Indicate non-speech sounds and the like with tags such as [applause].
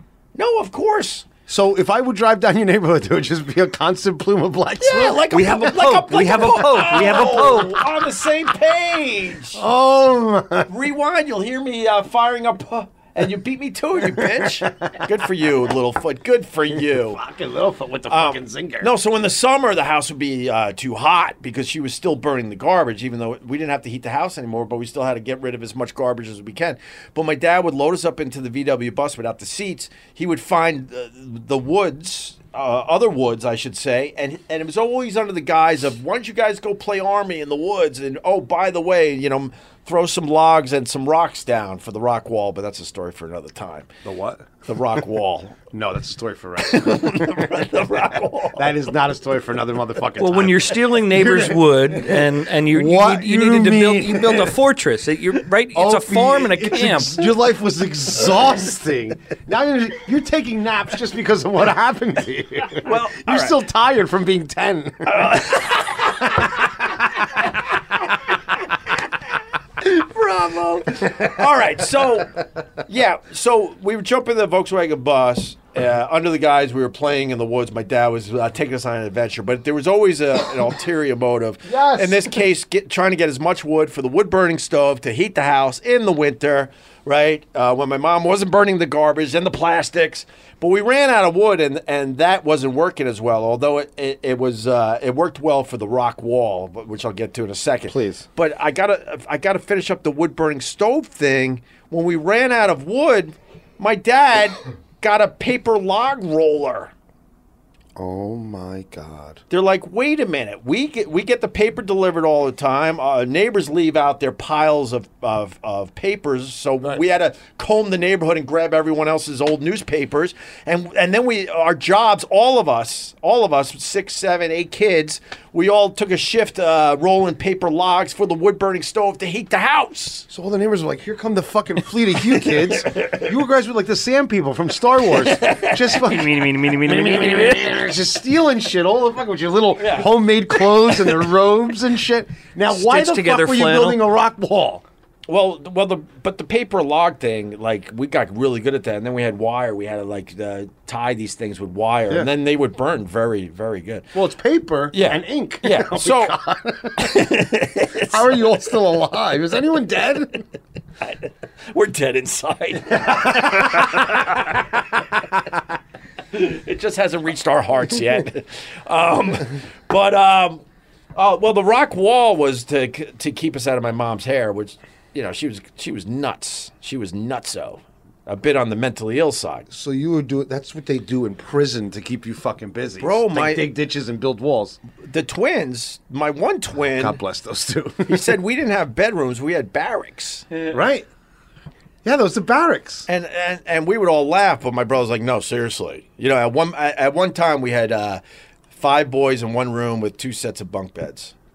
No, of course. So if I would drive down your neighborhood, there would just be a constant plume of black Yeah, smoke. like We a, have a like like pope. We have a pope. We have a Oh, pope. on the same page. Oh my. Rewind. You'll hear me uh, firing up. uh, and you beat me too, you bitch. Good for you, little foot. Good for you. Fucking Littlefoot with the fucking zinger. No, so in the summer, the house would be uh, too hot because she was still burning the garbage, even though we didn't have to heat the house anymore, but we still had to get rid of as much garbage as we can. But my dad would load us up into the VW bus without the seats. He would find uh, the woods, uh, other woods, I should say, and, and it was always under the guise of, why don't you guys go play army in the woods? And oh, by the way, you know, throw some logs and some rocks down for the rock wall, but that's a story for another time. The what? The rock wall. No, that's a story for [laughs] right. the rock wall. that is not a story for another motherfucking. Well, time. when [laughs] you're stealing neighbors' wood and and you you, What need- you you needed to build mean? you built a fortress. It- You're right. It's a Opie, farm and a Oh, [laughs] it's camp. ex- your life was exhausting. now you're, you're taking naps just because of what happened to you. Well, all [laughs] you're right. still tired from being [laughs] ten. Bravo. All right. So, yeah. So we were jumping the Volkswagen bus uh, under the guys. We were playing in the woods. My dad was uh, taking us on an adventure, but there was always a, an ulterior motive. Yes. In this case, get, trying to get as much wood for the wood burning stove to heat the house in the winter, right? Uh, when my mom wasn't burning the garbage and the plastics. But we ran out of wood, and, and that wasn't working as well. Although it, it, it was uh, it worked well for the rock wall, but- which I'll get to in a second. Please. But I gotta I gotta finish up the wood burning stove thing. When we ran out of wood, my dad [coughs] got a paper log roller. Oh my god. They're like, wait a minute. We get we get the paper delivered all the time. Uh, neighbors leave out their piles of of, of papers, so we had to comb the neighborhood and grab everyone else's old newspapers, and and then we our jobs, all of us, all of us, six, seven, eight kids, we all took a shift uh, rolling paper logs for the wood burning stove to heat the house. So all the neighbors were like, "Here come the fucking fleet of you kids! you guys were like the Sand People from Star Wars, just fucking, Meeny, meeny, meeny, meeny, meeny, meeny, meeny. just stealing shit all the fuck with your little homemade clothes and their robes and shit." Now, why Stitched the together fuck were flannel. you building a rock wall? Well, th- well, the but the paper log thing, like we got really good at that, and then we had wire. We had to like uh, tie these things with wire, Yeah. and then they would burn very, very good. Well, it's paper Yeah. and ink. [laughs] Yeah. Oh my so [laughs] How are you all still alive? Is anyone dead? we're dead [laughs] inside. it just hasn't reached our hearts yet. um, but um, oh well, the rock wall was to k- to keep us out of my mom's hair, which you know she was she was nuts. She was nutso, a bit on the mentally ill side. So you were doing that's what they do in prison to keep you fucking busy. Bro, They my- dig ditches and build walls. The twins, my one twin, God bless those two. he said we didn't have bedrooms, we had barracks. [laughs] right? Yeah, those are barracks. And, and and we would all laugh, but my brother's like, no, seriously. You know, at one at at one time we had uh, five boys in one room with two sets of bunk beds.